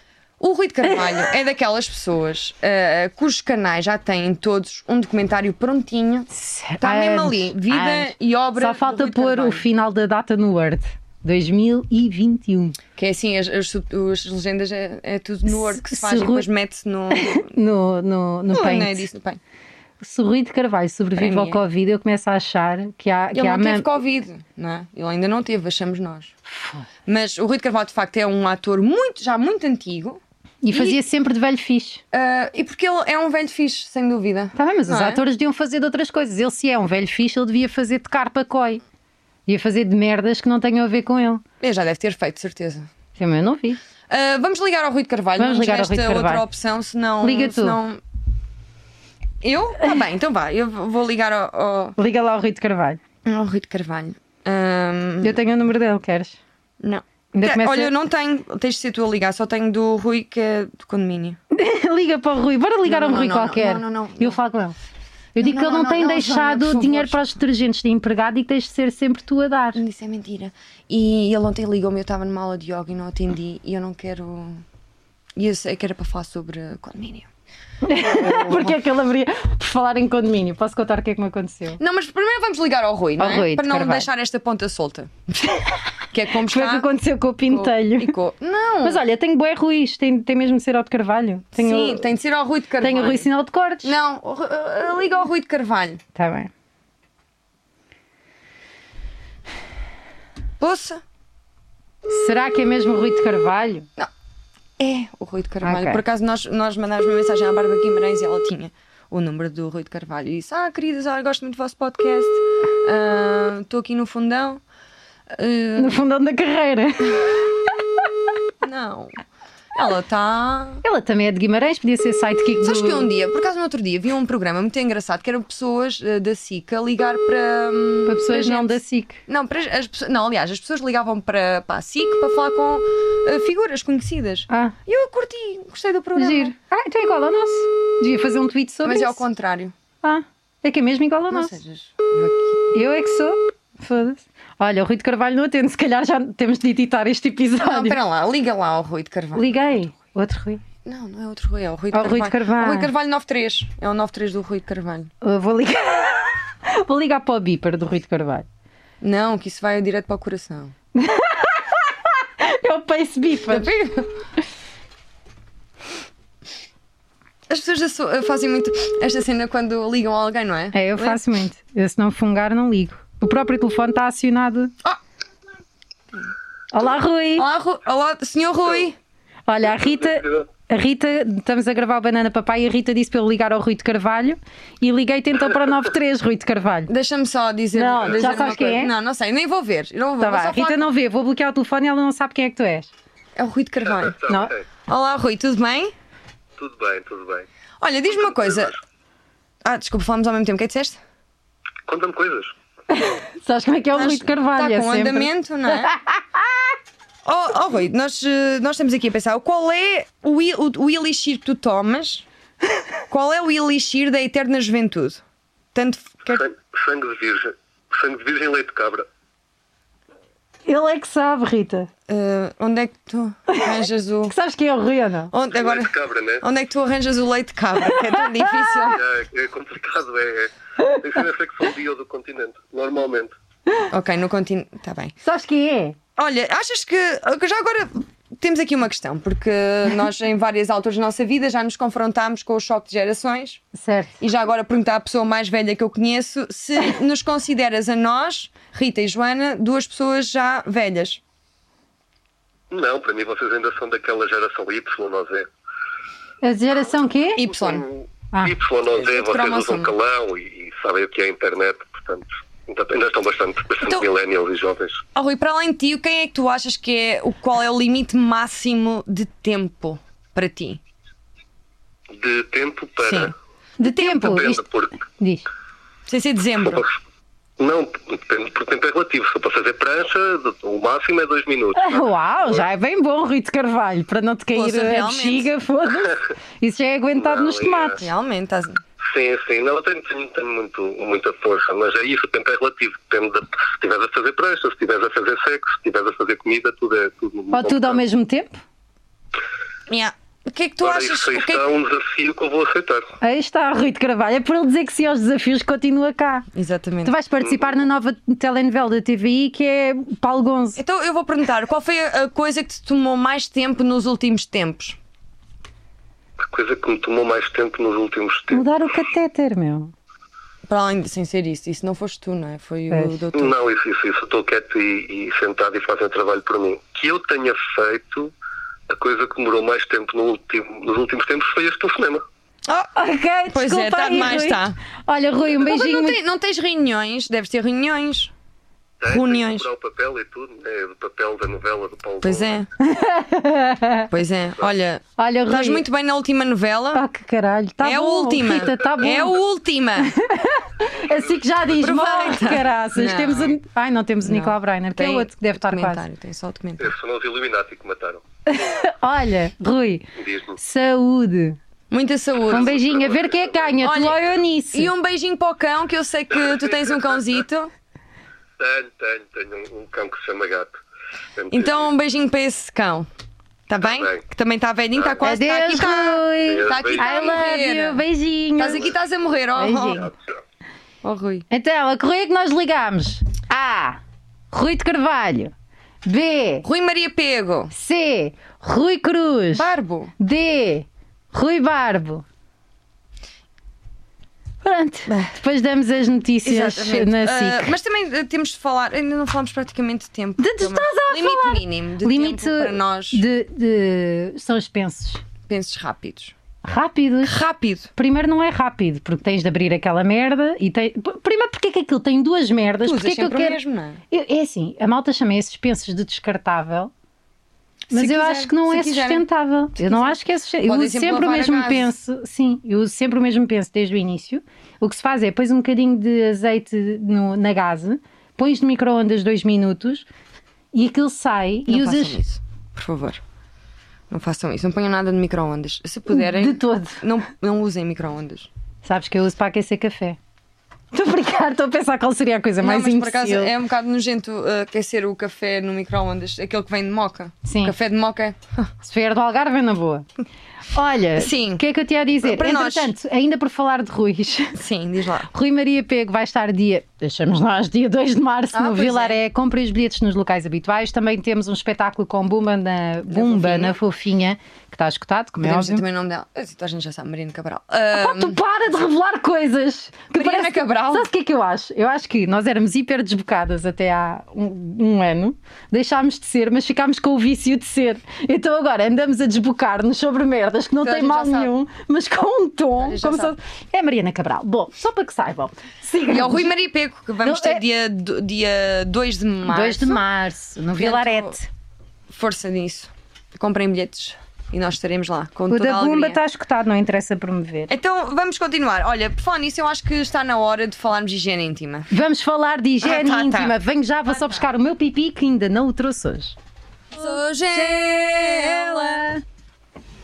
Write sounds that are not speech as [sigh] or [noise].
O Rui de Carvalho é daquelas pessoas ah, cujos canais já têm todos um documentário prontinho. Está Tá mesmo ali. Vida e obra. Só do falta Rui de pôr o Carvalho. final da data no Word. 2021. Que é assim, as, as, as legendas é, é tudo no Word que se se faz e Rui- depois mete-se no. no [laughs] No, no, no não Paint. é disso, no Paint. Se o Rui de Carvalho sobrevive Para ao mim é. Covid, eu começo a achar que há, que Ele há não teve mam- Covid, não é? Ele ainda não teve, achamos nós. Mas o Rui de Carvalho, de facto, é um ator muito, já muito antigo. E fazia sempre de velho fixe. ah, e porque ele é um velho fixe, sem dúvida. Está Tá bem, mas os Não é? atores deviam fazer de outras coisas. Ele, se é um velho fixe, ele devia fazer de carpa coi. Devia fazer de merdas que não tenham a ver com ele. Ele já deve ter feito, de certeza. Sim, mas Eu não vi. Ah, vamos ligar ao Rui de Carvalho. Vamos não nos ligar ao Rui de resta outra Carvalho. opção, senão. Liga tu. senão- Eu? Tá bem, então vá. Eu vou ligar ao, ao- Liga lá ao Rui de Carvalho. ao Rui de Carvalho. Ahm, Eu tenho o número dele, queres? [laughs] Não. Ainda Te- começa- Olha, eu não tenho. Tens de ser tu a ligar, só tenho do Rui que é do condomínio. Liga para o Rui, bora ligar Não, a um não, Rui não, qualquer. não, não, não, E eu não. falo com ele. Eu digo não, que ele não, não, não, tem não, deixado Joana, por dinheiro favor. para os detergentes de empregado e que tens de ser sempre tu a dar. Isso é mentira. E ele ontem ligou-me, eu estava numa aula de yoga e não atendi. E eu não quero. E eu sei que era para falar sobre condomínio. [laughs] Porque é que ele abria por falar em condomínio? Posso contar o que é que me aconteceu? Não, mas primeiro vamos ligar ao Rui, não Ao é? Rui de para não Carvalho. deixar esta ponta solta. [laughs] que é como Foi está. o que aconteceu com o pintelho. Ficou. Não! Mas olha, tenho bué Ruiz, tem, tem mesmo de ser ao de Carvalho. Tenho, Sim, tem de ser ao Rui de Carvalho. tenho o Rui Sinal de Cortes. Não, o Ru- uh, uh, liga ao Rui de Carvalho. Está bem. Poça? Será que é mesmo o Rui de [laughs] Carvalho? É, o Rui de Carvalho. Ok. Por acaso nós, nós mandámos uma mensagem à Bárbara Guimarães e ela tinha o número do Rui de Carvalho. E disse: Ah, queridas, olha, gosto muito do vosso podcast. Ah, Estou aqui no fundão. Ah, No fundão da carreira. não. Ela está. Ela também é de Guimarães, podia ser sidekick Sabes do... que um dia, por acaso no outro dia, vi um programa muito engraçado que eram pessoas eh, da SIC a ligar para. hum, Para pessoas para não gente. da SIC. Não, para as- as pessoas- não, aliás, as pessoas ligavam para, para a SIC para falar com eh, figuras conhecidas. Ah, E eu curti, gostei do programa. giro. Ah, então é igual ao nosso. Devia fazer um tweet sobre Mas é isso. ao contrário. Ah, é que é mesmo igual ao Não nosso. sejas. vaquita. Eu é que sou. Foda-se. Olha, o Rui de Carvalho não atende, se calhar já temos de editar este Não, episódio. espera lá, liga lá ao Rui de Carvalho. Liguei. Outro Rui. Não, não é outro Rui, é o Rui de Ao Carvalho. Rui de Carvalho. O Rui de Carvalho 93. É o 93 do Rui de Carvalho. Eu vou ligar. [laughs] vou ligar para o Bíper do Rui de Carvalho. Não, que isso vai direto para o coração. É o Pace Bíper. As pessoas da sua- fazem muito esta cena quando ligam a alguém, não é? É, eu faço muito. Eu, se não fungar, não ligo. O próprio telefone está acionado. Ah! Olá, Rui. Olá, Ru... Olá, senhor Rui. Olha, a Rita. A Rita, estamos a gravar o Banana Papai e a Rita disse para eu ligar ao Rui de Carvalho e liguei-te então para o 93, Rui de Carvalho. Deixa-me só dizer. Não, dizer já sabes uma quem coisa. é? Não, não sei, nem vou ver. Eu Não vou, Tá vou bem, só a Rita falar- não vê, vou bloquear o telefone e ela não sabe quem é que tu és. É o Rui de Carvalho. Não. Não. sei. Olá, Rui, tudo bem? Então, Tudo bem, tudo bem. Olha, diz-me uma coisa. Ah, desculpa, falamos ao mesmo tempo. O que é que disseste? Conta-me coisas. Sabes como é que é o Rui de Carvalho? Está é tá com sempre- andamento, [laughs] não é? oh, oh, Rui, nós, eh, nós estamos aqui a pensar qual é o, i- o, o elixir que tu tomas? Qual é o elixir da eterna juventude? Tanto f- quer- Sangue, sangue de virgem. Sangue de virgem e leite de cabra. Ele é que sabe, Rita. eh, onde é que tu arranjas o. Que sabes quem é o Rui ou não? Onde, agora, Leite de cabra, né? onde é que tu arranjas o leite de cabra? Que é tão [laughs] difícil. É, é complicado, é. é. Tem que ser na secção bio do continente, normalmente. ok, no continente. Está bem. Sabes quem é? Olha, achas que. que Já agora temos aqui uma questão, porque nós em várias alturas da nossa vida já nos confrontámos com o choque de gerações. Certo. E já agora perguntar à pessoa mais velha que eu conheço se nos consideras a nós, Rita e Joana, duas pessoas já velhas. Não, para mim vocês ainda são daquela geração Y, nós é. A geração quê? Y. O Ah. Y, nós é, Este vocês cromossomo. usam calão e, e sabem o que é a internet, portanto. Ainda ainda estão bastante, bastante Então- millennials e jovens. Oh, Rui, para além de ti, quem é que tu achas que é o qual é o limite máximo de tempo para ti? De tempo para. Sim. De tempo. Depende, Isto... porque. Diz. Sem ser [laughs] dezembro. Não, depende, porque o tempo é relativo. Se eu para fazer prancha, o máximo é dois minutos. [laughs] [laughs] Uau, já é bem bom, Rui de Carvalho, para não te cair Poxa, a realmente. bexiga, [laughs] foda-se. Isso já é aguentado Não, nos é- tomates. Realmente, estás. Sim, sim, não tem, tem, tem muito, muita força, mas é isso, o tempo é relativo, depende de, se estiveres a fazer prancha, se estiveres a fazer sexo, se estiveres a fazer comida, tudo é tudo. Ou tudo ao mesmo tempo? Yeah. O que é que tu Ora, achas? Isso aí O que é está que... um desafio que eu vou aceitar. Aí está, Rui de Carvalho. É por ele dizer que sim aos desafios, continua cá. Exatamente. Tu vais participar na nova telenovela da TVI que é Paulo Gonzo. Então eu vou perguntar, qual foi a a coisa que te tomou mais tempo nos últimos tempos? A coisa que me tomou mais tempo nos últimos tempos. Mudar o catéter, meu. Para além de sem ser isso, isso não foste tu, não é? Foi o Pois. doutor. Não, isso, isso, isso, eu estou quieto e, e sentado e fazem o trabalho por mim. Que eu tenha feito, a coisa que demorou mais tempo no último- nos últimos tempos foi este telefonema. É, Ok, Pois desculpa é, tá aí, demais, Rui. tá. Olha, Rui, um Ah, Mas beijinho. não, muito- tem- não tens reuniões? Deves ter reuniões. Tem, Reuniões. Tem que comprar o papel e tudo, né? do papel da novela do Paulo Pois Gonzo. [laughs] é. pois é. Olha, Olha, Rui. estás muito bem na última novela. Ah, que caralho. Tá é a bom, última. Rita, tá bom. É [laughs] a última. Assim que já diz, Aproveita. morre, caraças. Não. Temos o- Ai, não temos o Nicolau Breiner, que é Tem outro que deve estar quase. documentário, Tem só documentário. Esses foram os Illuminati que mataram. Olha, Rui, Diz-me. saúde. Muita saúde. Um beijinho, a ver quem é que ganha. Olha, tu ou eu nisso. E um beijinho para o cão, que eu sei que tu tens um cãozito. Tenho, tenho, tenho um, um cão que se chama gato. Portanto, Então um beijinho para esse cão. Está Tá bem? bem. Que também está velhinho, está quase. Está aqui, tá. Adeus, está. Rui. Adeus, Está aqui, está a I love morrer. you. Beijinho. Estás aqui, estás a morrer. Oh, Beijinho. oh, tchau. oh, Rui. Então, a correia que nós ligamos. A. Rui de Carvalho. B. Rui Maria Pego. C. Rui Cruz. Barbo. D. Rui Barbo. Pronto. Depois damos as notícias Exatamente. na Ah, SIC. mas também ah, temos de falar, ainda não falámos praticamente de tempo. De- de- Então, estás a Limite falar. mínimo de Limite tempo para nós de, de- são os pensos. pensos rápidos. Rápidos. Rápido. Primeiro não é rápido, porque tens de abrir aquela merda e tem. P- Primeiro, porque é que aquilo tem duas merdas? Tu Porque usas é que eu sempre o quero. mesmo, não é? Eu- é assim, a malta chama esses pensos de descartável, mas eu quiser, acho que não se é quiserem. sustentável. eu não acho que é sustentável. Eu Podem uso sempre sempre o lavar a mesmo gás. penso, sim, eu uso sempre o mesmo penso desde o início. O que se faz é pões um bocadinho de azeite no- na gase, pões no micro-ondas dois minutos e aquilo sai Não e usas façam isso, por favor. Não façam isso, não ponham nada de micro-ondas. Se puderem, de todo. não, não usem micro-ondas. Sabes que eu uso para aquecer café. [laughs] Estou a brincar, estou a pensar qual seria a coisa Não, mais mas por acaso imbecil. é um bocado nojento ah, aquecer o café no micro-ondas, aquele que vem de moca. Sim. O café de moca. [laughs] Se vier do Algarve, é na boa. Olha, Sim. o que é que eu te ia dizer? Para nós. Entretanto, ainda por falar de Ruiz, [laughs] Sim, diz lá. Rui Maria Pego vai estar dia, deixamos nós, dia 2 de março Ah, no pois Vilaré. Comprem os bilhetes nos locais habituais. Também temos um espetáculo com Bumba na, Bumba, Fofinha. na Fofinha, que está escutado, como é É Podemos dizer óbvio. também o nome dela. Ah, A gente já sabe, Marina Cabral. Pá, [laughs] Ah, tu para de revelar coisas. Que Mariana parece que- Cabral. Sabes o que é que eu acho? Eu acho que nós éramos hiper desbocadas até há um, um ano, deixámos de ser, mas ficámos com o vício de ser. Então agora andamos a desbocar-nos sobre merdas que não Toda Então a têm gente já mal sabe. nenhum, mas com um tom. Toda a gente já Como se... sabe. É Mariana Cabral. Bom, só para que saibam. Sigam. E ao é Rui Maria Pego, que vamos Não, ter é- dia, do- dia 2 de março. 2 de março, no Vilarete. Força nisso. Comprem bilhetes. E nós estaremos lá com O toda da tá- a Pumba alegria. está escutado, não interessa promover. Então vamos continuar. Olha, por falar nisso, eu acho que está na hora de falarmos de higiene íntima. Vamos falar de higiene Ah, tá, tá. íntima. Venho já, vou só buscar o meu pipi que ainda não o trouxe hoje. Hoje ela.